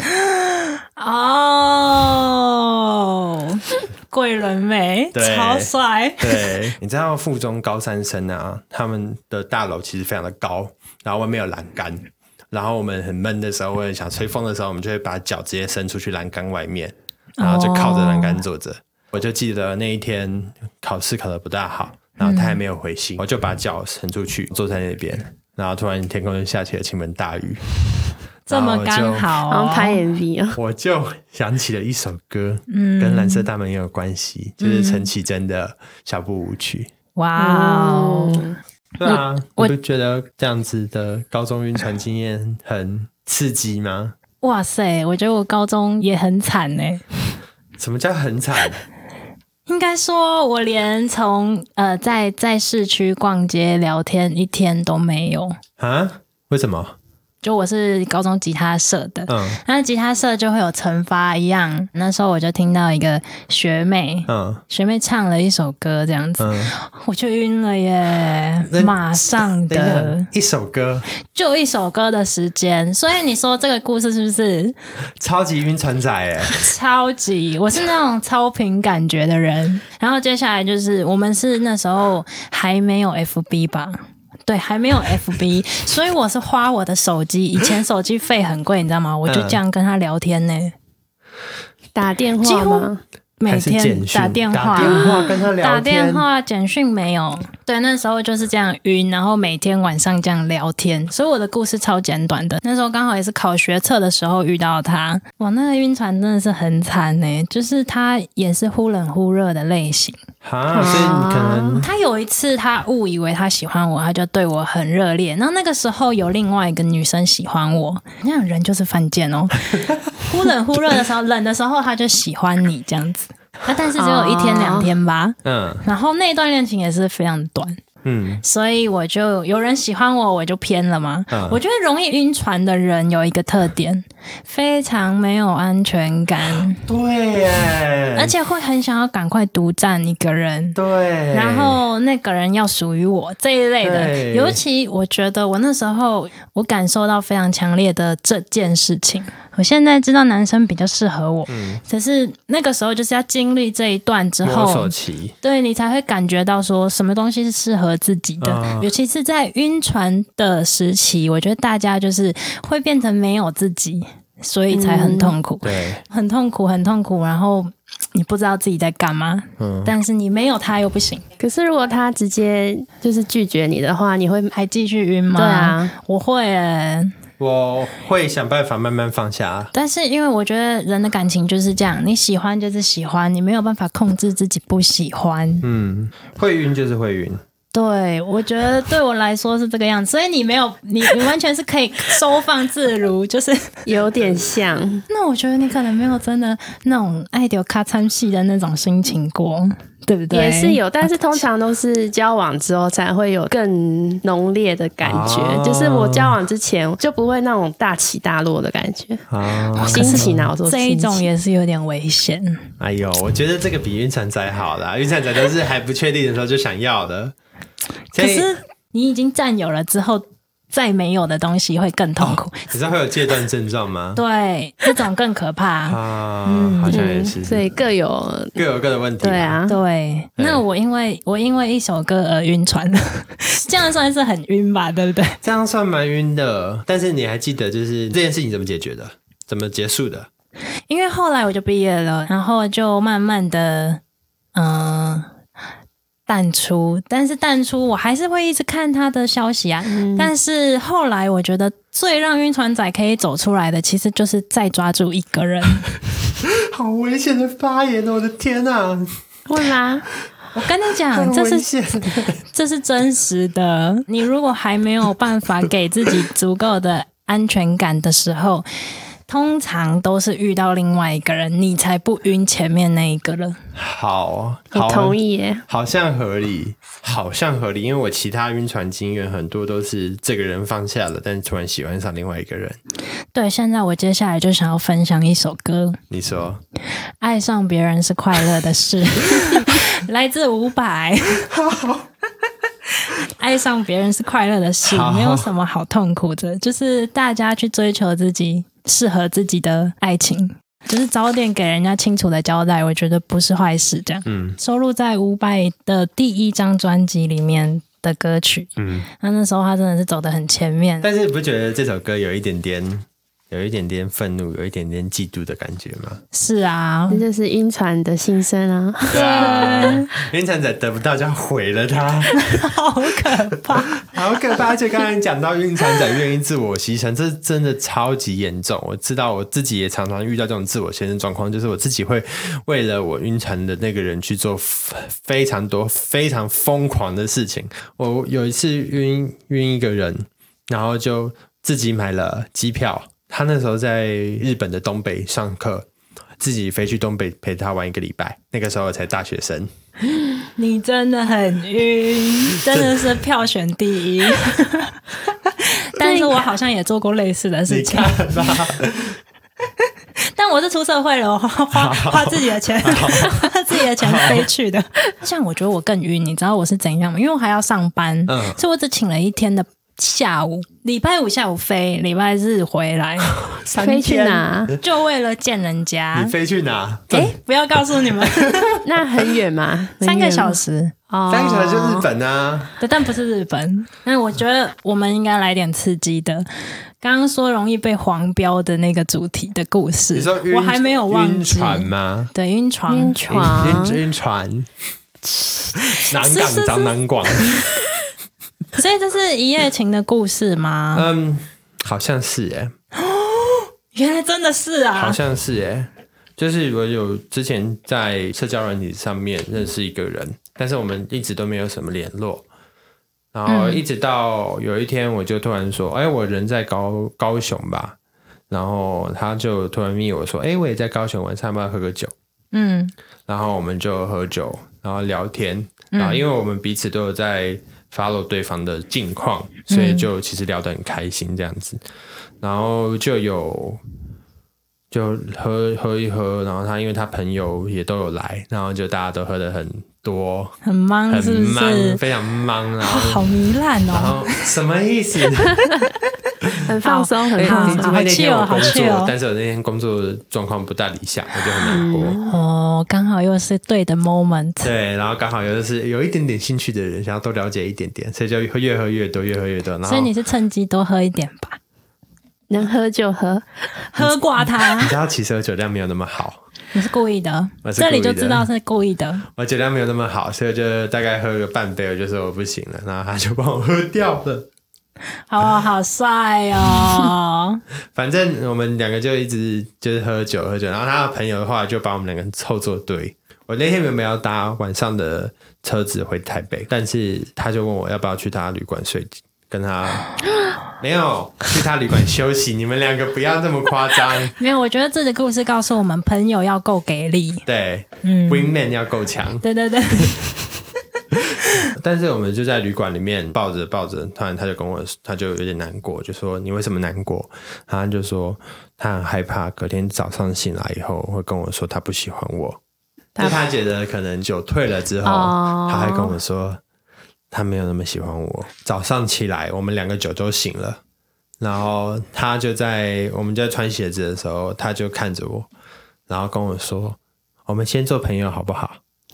哦，桂纶镁对超帅》。，对，你知道附中高三生啊，他们的大楼其实非常的高，然后外面有栏杆。然后我们很闷的时候，或者想吹风的时候，我们就会把脚直接伸出去栏杆外面，嗯然后就靠着栏杆坐着。我就记得那一天考试考得不大好，然后他还没有回信，我就把脚伸出去坐在那边，然后突然天空就下起了倾盆大雨，这么刚好、然哦，后拍 MV 哦，我就想起了一首歌，嗯，跟蓝色大门也有关系，就是陈绮贞的《小步舞曲》。哇哦，嗯对啊，我我不觉得这样子的高中晕船经验很刺激吗？哇塞！我觉得我高中也很惨呢、什么叫很惨？应该说，我连从呃在在市区逛街聊天一天都没有。啊？为什么？就我是高中吉他社的，嗯那吉他社就会有惩罚一样。那时候我就听到一个学妹，嗯学妹唱了一首歌，这样子、嗯，我就晕了耶那，马上等一的下，一首歌就一首歌的时间。所以你说这个故事是不是超级晕船仔哎、超级？我是那种超凭感觉的人。然后接下来就是我们是那时候还没有 FB 吧。对，还没有 FB，所以我是花我的手机。以前手机费很贵，你知道吗？我嗯就这样跟他聊天呢、打电几话乎吗？每还是天简讯打电话打。电话跟他聊打天电话、简讯没有，对，那时候就是这样晕，然后每天晚上这样聊天，所以我的故事超简短的。那时候刚好也是考学测的时候遇到他，哇，那个晕船真的是很惨呢、就是他也是忽冷忽热的类型。哈，啊所以你可能他有一次他误以为他喜欢我，他就对我很热烈。然后那个时候有另外一个女生喜欢我，那样人就是犯贱 哦。忽冷忽热的时候，冷的时候他就喜欢你这样子。那但是只有一天两天吧。嗯然后那一段恋情也是非常短，嗯所以我就有人喜欢我，我就偏了嘛。嗯我觉得容易晕船的人有一个特点，非常没有安全嗯感，对耶，而且会很想要赶快独占一个人。对，然后那个人要属于我这一类的，对尤其我觉得我那时候我感受到非常强烈的这件事情。我现在知道男生比较适合我，可是那个时候就是要经历这一段之嗯摸索后，期，对你才会感觉到说什么东西是适合自己的。嗯尤其是在晕船的时期，我觉得大家就是会变成没有自己。所以才很痛苦，嗯对，很痛苦，很痛苦。然后你不知道自己在干嘛，嗯，但是你没有他又不行，可是如果他直接就是拒绝你的话，你会还继续晕吗？对，啊，我会耶，我会想办法慢慢放下。但是因为我觉得人的感情就是这样，你喜欢就是喜欢，你没有办法控制自己不喜欢。嗯，会晕就是会晕，对，我觉得对我来说是这个样子，所以你没有，你你完全是可以收放自如，就是有点像。 那我觉得你可能没有真的那种爱丢咔嚓戏的那种心情过，对不对？也是有，但是通常都是交往之后才会有更浓烈的感觉。哦就是我交往之前就不会那种大起大落的感觉，啊，心情啊，我说这一种心情也是有点危险。哎呦，我觉得这个比晕船仔好啦，晕船仔都是还不确定的时候就想要的。所可以是你已经占有了之后，再没有的东西会更痛苦。你知道会有戒断症状吗？对，这种更可怕。啊，好像也是，所以各有各有各的问题。嗯对，啊，对，那我因为我因为一首歌而晕船了， 这样算是很晕吧，对不对？这样算蛮晕的。但是你还记得就是这件事情怎么解决的，怎么结束的？因为后来我就毕业了，然后就慢慢的，嗯、淡出。但是淡出，我还是会一直看他的消息啊。但是后来，我觉得最让晕船仔可以走出来的，其实就是再抓住一个人。好危险的发言哦！我的天呐、啊，会吗？我跟你讲，这是这是真实的。你如果还没有办法给自己足够的安全感的时候，通常都是遇到另外一个人，你才不晕前面那一个了。好，好啊我同意耶。好像合理，好像合理，因为我其他晕船经验很多都是这个人放下了，但突然喜欢上另外一个人。对，现在我接下来就想要分享一首歌，你说， 《爱上别人是快乐的事》， 来自伍佰。爱上别人是快乐的事，好没有什么好痛苦的，就是大家去追求自己适合自己的爱情，就是早点给人家清楚的交代，我觉得不是坏事。这样嗯收录在伍佰的第一张专辑里面的歌曲，嗯，那那时候他真的是走得很前面，但是你不觉得这首歌有一点点，有一点点愤怒，有一点点嫉妒的感觉吗？是 啊这，就是晕船的心声 啊！对啊，晕船仔得不到就要毁了他，好可怕。好可怕！而且刚才讲到晕船仔愿意自我牺牲，这真的超级严重。我知道我自己也常常遇到这种自我牺牲状况，就是我自己会为了我晕船的那个人去做非非常多非常疯狂的事情。我有一次晕晕一个人，然后就自己买了机票。他那时候在日本的东北上课，自己飞去东北陪他玩一个礼拜。那个时候我才大学生，你真的很晕，真的是票选第一。 但是我好像也做过类似的事情，但我是出社会了，我花花花自己的钱， 花自己的钱飞去的。像我觉得我更晕，你知道我是怎样吗？因为我还要上班，嗯所以我只请了一天的下午，礼拜五下午飞，礼拜日回 来，飞去 哪？就为了见人家你。飞去哪？哎、不要告诉你 们，那很远吗？三个时，小时。哦三个小时就日本啊， 对，但不是日本。那我觉得我们应该来点刺激的。刚刚说容易被黄标的那个主题的故事你说，晕我还没有忘晕记。船吗？对，晕船。晕船晕。晕船，南是是港找南广，所以这是一夜情的故事吗？嗯，好像是耶，原来真的是好啊。像是耶。就是我有之前在社交软体上面认识一个人，但是我们一直都没有什么联络。嗯然后一直到有一天，我就突然说：“哎，我人在高高雄吧。”然后他就突然密我说：“哎，我也在高雄，晚上要不要喝个酒？”嗯，然后我们就喝酒，然后聊天，嗯然后因为我们彼此都有在 follow 对方的近况，所以就其实聊得很开心这样子，然后就有就喝喝一喝，然后他因为他朋友也都有来，然后就大家都喝的很多，很忙很是不忙，是？非常忙，啊然好后。糜烂然哦。后什么意思？ 很放松，很哎放因松。为那天我好工气哦好气哦作，但是我那天工作状况不大理想，我就很难过。哦，刚好又是对的 moment。对，然后刚好又是有一点点兴趣的人，想要多了解一点点，所以就会越喝越多，越喝越多。然所以后你是趁机多喝一点吧。能喝就喝。喝挂你他，知道其实我酒量没有那么好，你是故意的，我是故这意的里就知道是故意的。我酒量没有那么好，所以我就大概喝个半杯，我就说我不行了，然后他就帮我喝掉了。好啊好帅哦！反正我们两个就一直就是喝酒喝酒，然后他的朋友的话就把我们两个人凑作对。我那天原本要搭晚上的车子回台北，但是他就问我要不要去他旅馆睡，跟他没有去他旅馆休息。你们两个不要那么夸张， 没有，我觉得这个故事告诉我们，朋友要够给力。对、w i n g man 要够强。对 对对，但是我们就在旅馆里面抱着抱着，突然他就跟我，他就有点难过，就说你为什么难过？然后他就说他很害怕隔天早上醒来以后会跟我说他不喜欢我，他就他觉得可能酒退了之后，哦他还跟我说他没有那么喜欢我。早上起来，我们两个酒都醒了，然后他就在我们就在穿鞋子的时候，他就看着我，然后跟我说我们先做朋友好不好？